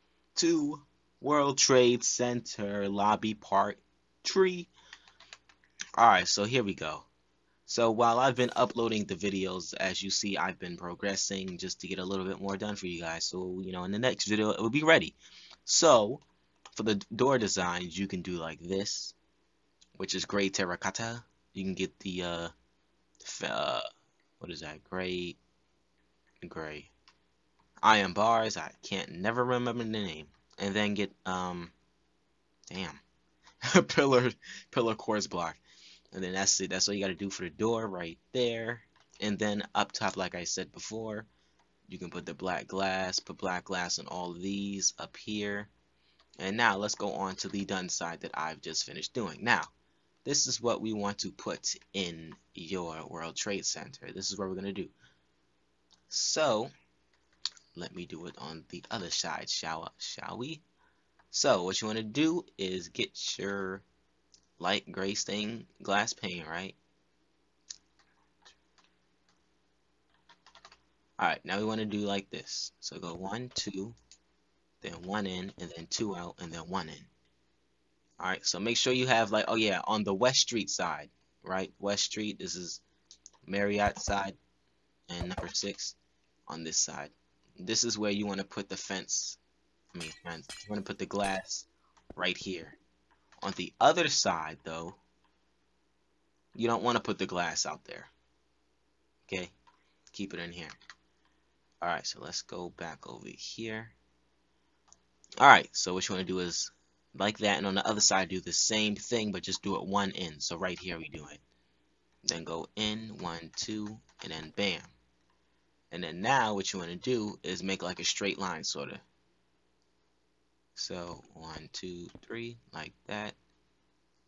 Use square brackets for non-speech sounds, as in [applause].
to World Trade Center Lobby Part 3. Alright, so here we go. So while I've been uploading the videos, as you see, I've been progressing just to get a little bit more done for you guys. So, you know, in the next video, it will be ready. So, for the door designs, you can do like this, which is gray terracotta. You can get the, uh, uh what is that, gray gray. Iron bars, I can't never remember the name. And then get um damn. [laughs] pillar pillar quartz block. And then that's it. That's all you gotta do for the door right there. And then up top, like I said before, you can put the black glass, put black glass on all of these up here. And now let's go on to the done side that I've just finished doing. Now, this is what we want to put in your World Trade Center. This is what we're going to do. So, let me do it on the other side, shall, shall we? So, what you want to do is get your light gray stained glass pane, right? Alright, now we want to do like this. So go one, two, then one in, and then two out, and then one in. Alright, so make sure you have like, oh yeah, on the West Street side, right? West Street, this is Marriott side, and number six on this side. This is where you want to put the fence. I mean, fence. You want to put the glass right here. On the other side, though, you don't want to put the glass out there. Okay? Keep it in here. Alright, so let's go back over here. Alright, so what you want to do is like that, and on the other side do the same thing, but just do it one in. So right here we do it. Then go in, one, two, and then bam. And then now what you want to do is make like a straight line sort of. So one, two, three, like that.